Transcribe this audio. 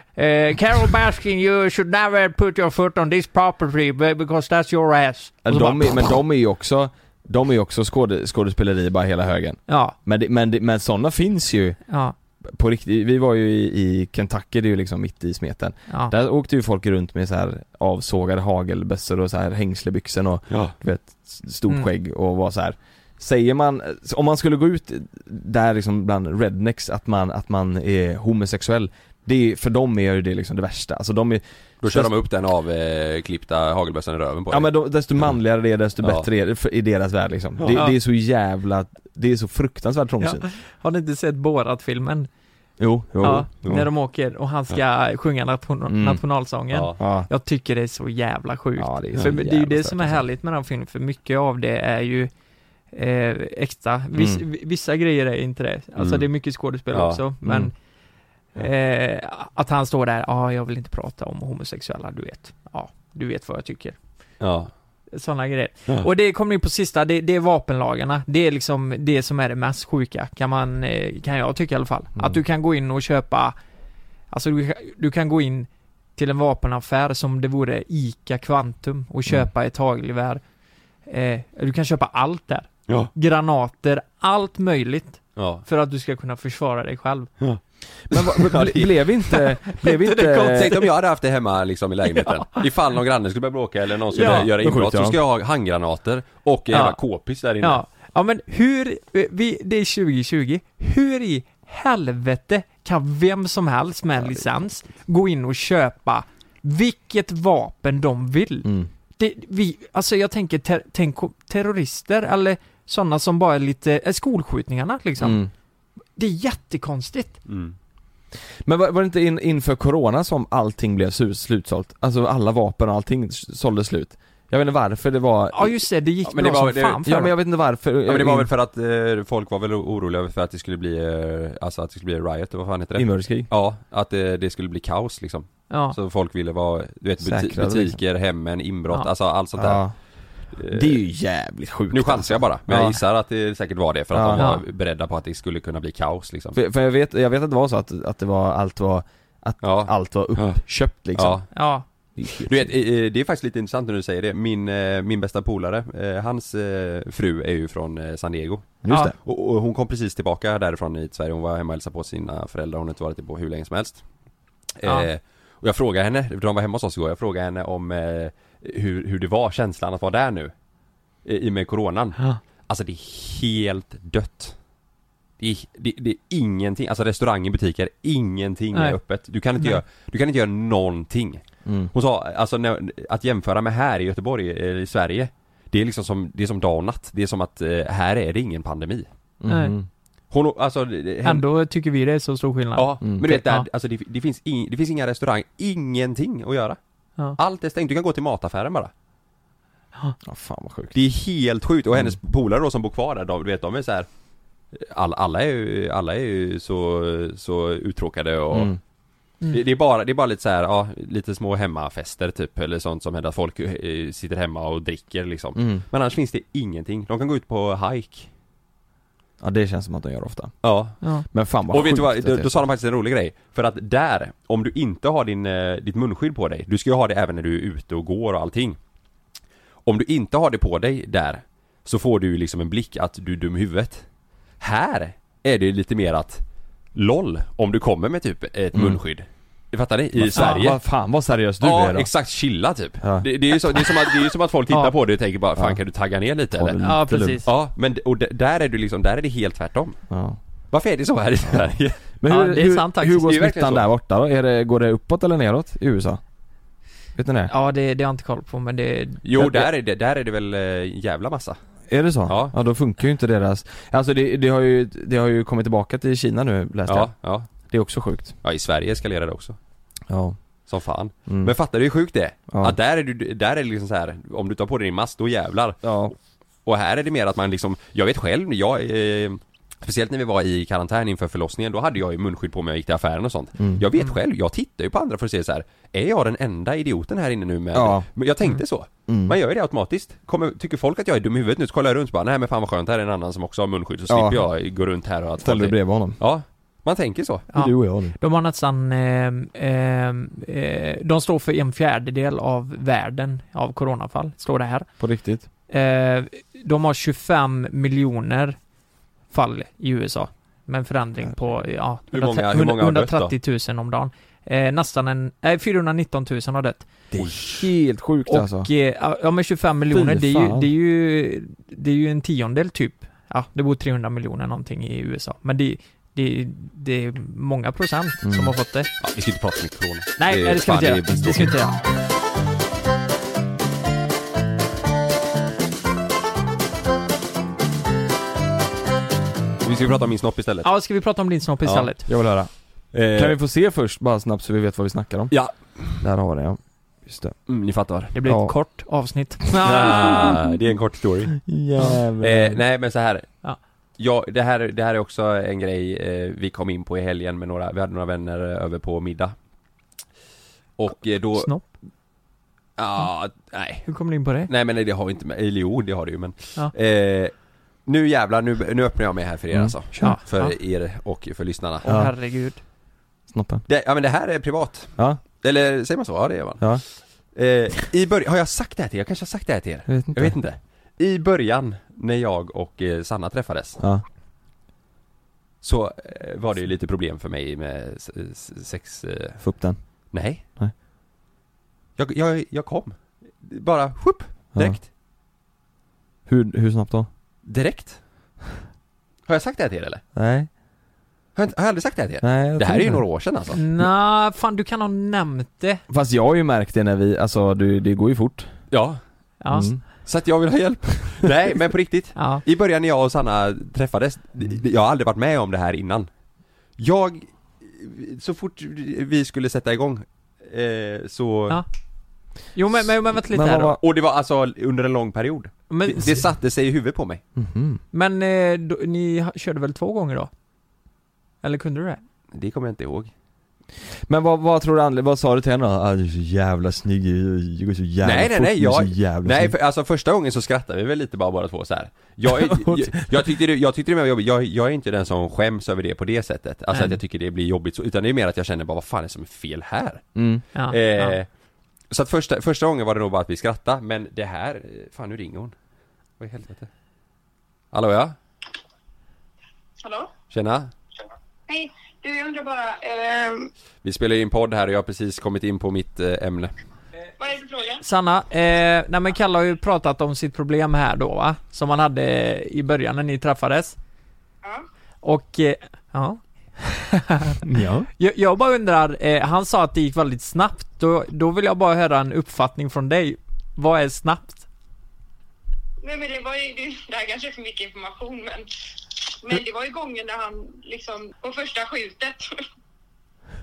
Eh, Carol Baskin, you should never put your foot on this property be- because that's your ass. Och Men så de, bara- är- men de är ju också, de är ju också skåde, skådespeleri bara hela högen. Ja. Men, det, men, det, men sådana finns ju Ja. på riktigt. Vi var ju i, i Kentucky, det är ju liksom mitt i smeten. Ja. Där åkte ju folk runt med så här avsågade hagelbössor och så här hängslebyxor och du vet, s- stort Mm. skägg och var så här. Säger man, om man skulle gå ut där liksom bland rednecks att man, att man är homosexuell det är, för dem är ju det liksom det värsta. Alltså de är... Då kör de upp den avklippta hagelbössan i röven på Ja men då, desto manligare det är, desto Ja. bättre är det för, i deras värld liksom. Ja. Det, Ja. det är så jävla, det är så fruktansvärt trångsynt. Ja. Har ni inte sett Borat-filmen? Jo, jo, ja, jo. När de åker och han ska Ja. sjunga nation- Mm. nationalsången. Ja. Ja. Jag tycker det är så jävla sjukt. det är så för det är ju jävla alltså. det som är härligt med den filmen, för mycket av det är ju eh, äkta. Viss, Mm. vi- Vissa grejer är inte det. Alltså Mm. det är mycket skådespel Ja. mm. också, men eh, att han står där, ja ah, jag vill inte prata om homosexuella, du vet. Ja, du vet vad jag tycker. Ja. Sådana grejer. Ja. Och det kommer in på sista, det, det är vapenlagarna. Det är liksom det som är det mest sjuka, kan man, eh, kan jag tycka i alla fall. Mm. Att du kan gå in och köpa, alltså du, du kan gå in till en vapenaffär som det vore ICA Kvantum Mm. och köpa ett hagelgevär. Eh, du kan köpa allt där. Ja. Granater, allt möjligt. Ja. För att du ska kunna försvara dig själv. Ja. Men vad- ble- blev inte, blev inte... Tänk om jag hade haft det hemma liksom i lägenheten. Ifall någon granne skulle börja bråka eller någon skulle Ja. göra Då skjuter inbrott så jag ska jag ha handgranater och en Ja. jävla k-pis där inne. Ja. ja, men hur, eh, vi, det är 2020, hur i helvete kan vem som helst med en licens gå in och köpa vilket vapen de vill? Mm. Mm. Det, vi, alltså jag tänker, ter, tänk om terrorister eller sådana som bara är lite, eh, skolskjutningarna liksom. Mm. Det är jättekonstigt. Mm. Men var, var det inte in, inför corona som allting blev su- slutsålt? Alltså alla vapen och allting s- sålde slut. Jag vet inte varför det var... Ja just det, det gick men det bra var- som det- fan för Ja dem. men jag vet inte varför. Ja, men det var väl för att eh, folk var väl oroliga över för att det skulle bli, eh, alltså att det skulle bli riot, vad fan heter det? Inbördeskrig? Ja, att eh, det skulle bli kaos liksom. Ja. Så folk ville vara, du vet buti- Säkrare, butiker, liksom. hemmen, inbrott, Ja. alltså allt sånt där. Ja. Eh, Det är ju jävligt sjukt. Nu chansar jag bara, men jag Ja. gissar att det säkert var det för att Ja. de var beredda på att det skulle kunna bli kaos liksom. För, för jag, vet, jag vet att det var så att, att det var, allt var, att allt var uppköpt liksom. Ja. Ja. Du vet, eh, eh, det är faktiskt lite intressant när du säger det. Min, eh, min bästa polare, eh, hans eh, fru är ju från eh, San Diego. Just det. Och, och hon kom precis tillbaka därifrån hit till Sverige. Hon var hemma och hälsade på sina föräldrar. Hon har inte varit på hur länge som helst. Ja. Eh, och jag frågade henne, för de var hemma hos oss igår. Jag frågade henne om eh, hur, hur det var, känslan att vara där nu. eh, I och med coronan. Ja. Alltså det är helt dött. Det är, det, det är ingenting, alltså restauranger, butiker, ingenting Nej. är öppet. Du kan inte, Nej. göra, du kan inte göra någonting. Mm. Hon sa, alltså när, att jämföra med här i Göteborg, eller i Sverige Det är liksom som, det är som dag och natt Det är som att eh, här är det ingen pandemi Nej. mm. Hon, alltså det- det- hen- Ändå tycker vi det är så stor skillnad. Ja, men du vet där, Ja. alltså det, det, finns ing, det finns inga restaurang, ingenting att göra Ja. Allt är stängt, du kan gå till mataffären bara Ja, fan vad sjukt. Det är helt sjukt, och Mm. hennes polare då som bor kvar där, de, du vet de är så här all, Alla är ju, alla är ju så, så uttråkade och Mm. Mm. Det, det, är bara, det är bara lite så här, ja, lite små hemmafester typ eller sånt som händer att folk eh, sitter hemma och dricker liksom Mm. Men annars finns det ingenting, de kan gå ut på hike Ja det känns som att de gör ofta. Ja, Ja. Men fan vad Och vet sjukt du vad, att det då, är. då sa de faktiskt en rolig grej För att där, om du inte har din, eh, ditt munskydd på dig Du ska ju ha det även när du är ute och går och allting Om du inte har det på dig där Så får du ju liksom en blick att du är dum i huvudet Här är det ju lite mer att LOL, om du kommer med typ ett Mm. munskydd Fattar ni? I Vad fan- Sverige Vad fan vad seriös du ja, är då. exakt, chilla typ. Ja. Det, det, är ju så, det, är som att, det är ju som att folk tittar Ja. på det och tänker bara, fan Ja. kan du tagga ner lite Ta det eller? lite Ja, precis. lugnt. Ja, men d- och d- där är du liksom, där är det helt tvärtom. Ja. Varför är det så här i Sverige? Men hur, hur, hur går smittan där borta? borta då? Är det, går det uppåt eller neråt i USA? Vet ni det? Ja, det, det har jag inte koll på men det... Jo, där är det, där är det väl eh, jävla massa. Är det så? Ja. ja då funkar ju inte deras... Alltså det, det, har, ju, det har ju kommit tillbaka till Kina nu läste Ja, jag. ja. Det är också sjukt. Ja, i Sverige eskalerar det också. Ja. Som fan. Mm. Men fattar du hur sjukt det är? Ja. Att där är du, där är det liksom så här, om du tar på dig din mask, då jävlar. Och här är det mer att man liksom, jag vet själv, jag, eh, speciellt när vi var i karantän inför förlossningen, då hade jag ju munskydd på mig och gick till affären och sånt. Mm. Jag vet Mm. själv, jag tittar ju på andra för att se så här. är jag den enda idioten här inne nu med? Ja. Men jag tänkte så. Mm. Man gör ju det automatiskt. Kommer, tycker folk att jag är dum i huvudet nu så kollar jag runt och bara, nej men fan vad skönt, här är en annan som också har munskydd så Ja. slipper jag gå runt här och att Ställer dig folk- bredvid honom. Ja. Man tänker så. Ja. Du och jag nu. De har nästan, eh, eh, eh, de står för en fjärdedel av världen av coronafall, står det här. På riktigt. Eh, de har 25 miljoner fall i USA. Med en förändring på, ja, Hur många- hur många har dött då? 130 000 om dagen. Eh, nästan en, nej 419 000 har dött. Det är helt sjukt Och, alltså. eh, ja men 25 miljoner, Fy det är, ju, fan. det, är ju, det är ju en tiondel typ. Ja, det bor 300 miljoner någonting i USA. Men det, det, det är många procent Mm. som har fått det. Ja, vi ska inte prata mycket corona. Eh, Nej, nej, det ska vi inte fan, göra. är Det ska vi inte göra. Vi ska prata om min snopp istället. Ja, ska vi prata om din snopp istället? Jag vill höra. Eh, Kan vi få se först bara snabbt så vi vet vad vi snackar om? Ja. Där har vi det ja. Just det. Mm, ni fattar. Det blir Ja. ett kort avsnitt. Ah, det är en kort story. Jävlar. Eh, nej men så här. Ja. Ja, det här, det här är också en grej eh, vi kom in på i helgen med några, vi hade några vänner eh, över på middag. Och eh, då... Snopp? Ja, nej. Hur kom du in på det? Nej men nej, det har vi inte med, eller jo det har det ju men. Ja. Eh, nu jävlar, nu, nu öppnar jag mig här för er Mm. alltså. Kör. För Ja. er och för lyssnarna. Åh herregud. Snoppen. Det, ja men det här är privat. Ja. Eller säger man så? Ja det gör man. Ja. Eh, I början, har jag sagt det här till er? Jag kanske har sagt det här till er? Jag vet inte. Jag vet inte. I början, när jag och eh, Sanna träffades Ja. Så eh, var det ju lite problem för mig med s- s- sex... Eh, Få upp den. nej. Nej. Jag, jag, jag kom. Bara, whoop, direkt. Hur, hur snabbt då? Direkt. Har jag sagt det här till er eller? Nej. Har jag, inte- har jag aldrig sagt det här till er? Nej, jag det här tror är ju inte. några år sedan alltså. Nej, fan du kan ha nämnt det. Fast jag har ju märkt det när vi, alltså det, det går ju fort. Ja. Ja. Så att jag vill ha hjälp. Nej, men på riktigt. Ja. I början när jag och Sanna träffades, d- jag har aldrig varit med om det här innan. Jag, så fort vi skulle sätta igång, eh, så... Ja. Jo men, men, men vänta lite här då. Och det var alltså under en lång period. Men- det, det satte sig i huvudet på mig. Men eh, då, ni ha- körde väl två gånger då? Eller kunde du det? Det kommer jag inte ihåg. Men vad, vad tror du anled- vad sa du till henne då? Ah, du är så jävla snygg, du går så jävla nej, nej, fort, nej, du är så jag, jävla nej snygg. för, alltså första gången så skrattade vi väl lite bara båda två så här. Jag, är- jag, jag, tyckte det, jag tyckte det var jobbigt, jag, jag är inte den som skäms över det på det sättet Alltså Nej. att jag tycker det blir jobbigt så, utan det är mer att jag känner bara vad fan är det som är fel här? Mm. Ja, eh, Ah, ja. Så att första, första gången var det nog bara att vi skrattade, men det här, eh, fan nu ringer hon Vad i helvete? Hallå ja? Hallå? Tjena? Hej, du jag undrar bara, eh, Vi spelar ju in podd här och jag har precis kommit in på mitt eh, ämne vad är det för fråga? Sanna, eh, nej men Kalle har ju pratat om sitt problem här då va? Som han hade i början när ni träffades. Och, eh, ja. Ja. Jag, jag bara undrar, eh, han sa att det gick väldigt snabbt. Då, då vill jag bara höra en uppfattning från dig. Vad är snabbt? Nej men det var ju, det, det här kanske är för mycket information men, men det var ju gången när han liksom, på första skjutet.